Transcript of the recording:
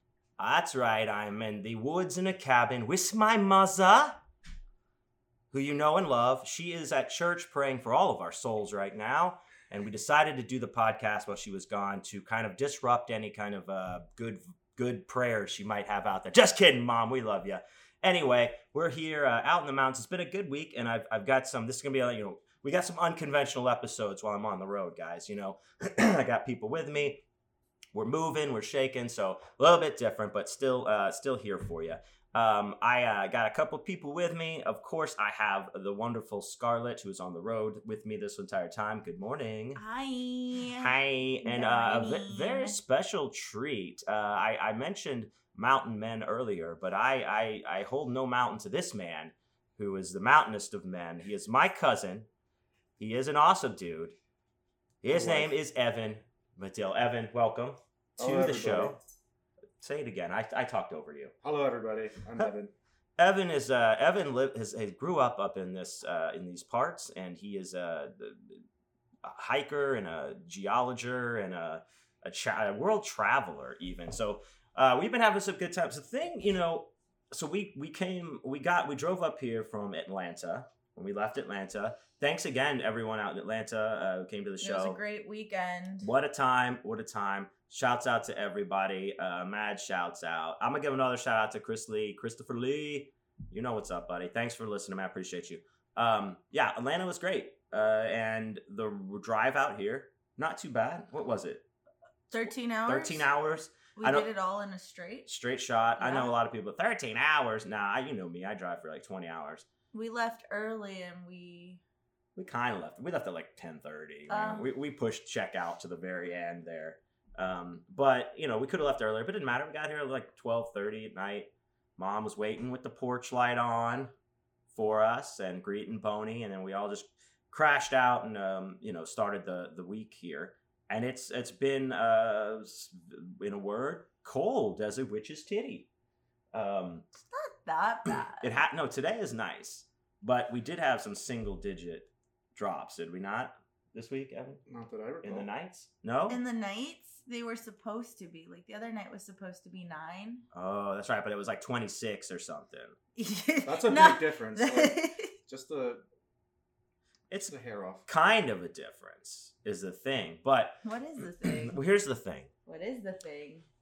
That's right, I'm in the woods in a cabin with my mother, who you know and love. She is at church praying for all of our souls right now. And we decided to do the podcast while she was gone to kind of disrupt any kind of uh, good good prayers she might have out there. Just kidding, mom. We love you. Anyway, we're here uh, out in the mountains. It's been a good week, and I've, I've got some. This is gonna be like, you know we got some unconventional episodes while I'm on the road, guys. You know, I got people with me. We're moving, we're shaking, so a little bit different, but still uh, still here for you. Um, I uh, got a couple people with me. Of course, I have the wonderful Scarlett, who is on the road with me this entire time. Good morning. Hi. Hi, and uh, a ve- very special treat. Uh, I, I mentioned mountain men earlier, but I, I, I hold no mountain to this man, who is the mountainest of men. He is my cousin. He is an awesome dude. His Good name wife. is Evan Medill. Evan, welcome to Hello, the show. everybody. Say it again. I, I talked over you. Hello, everybody. I'm Huh. Evan. Evan is uh, Evan live has, has grew up up in this uh, in these parts, and he is a, a hiker and a geologist and a a, tra- a world traveler even. So uh, we've been having some good times. The thing, you know, so we we came, we got, we drove up here from Atlanta when we left Atlanta. Thanks again, everyone out in Atlanta uh, who came to the It show. was a great weekend. What a time. What a time. Shouts out to everybody. Uh, mad shouts out. I'm going to give another shout out to Chris Lee. Christopher Lee, you know what's up, buddy. Thanks for listening, man. I appreciate you. Um, yeah, Atlanta was great. Uh, and the drive out here, not too bad. What was it? 13 hours? 13 hours We I don't- did it all in a straight. straight shot. I know Yeah. a lot of people, 13 hours. Nah, you know me. I drive for like 20 hours. We left early and we. We kind of left. We left at like ten thirty. Oh. we we pushed checkout to the very end there. Um, but you know we could have left earlier, but it didn't matter. We got here at like twelve thirty at night. Mom was waiting with the porch light on for us and greeting Boney, and then we all just crashed out and um, you know started the the week here. And it's it's been uh, s- in a word cold as a witch's titty. Um, It's not that bad. it had no today is nice, but we did have some single digit drops, did we not? This week, Evan, Not that I recall. in the nights? No. in the nights, they were supposed to be. Like the other night was supposed to be nine. oh, that's right, but it was like twenty six or something. That's a No. big difference. Like, just the It's the hair off. kind of a difference, is the thing. But what is the thing? well, here's the thing: What is the thing?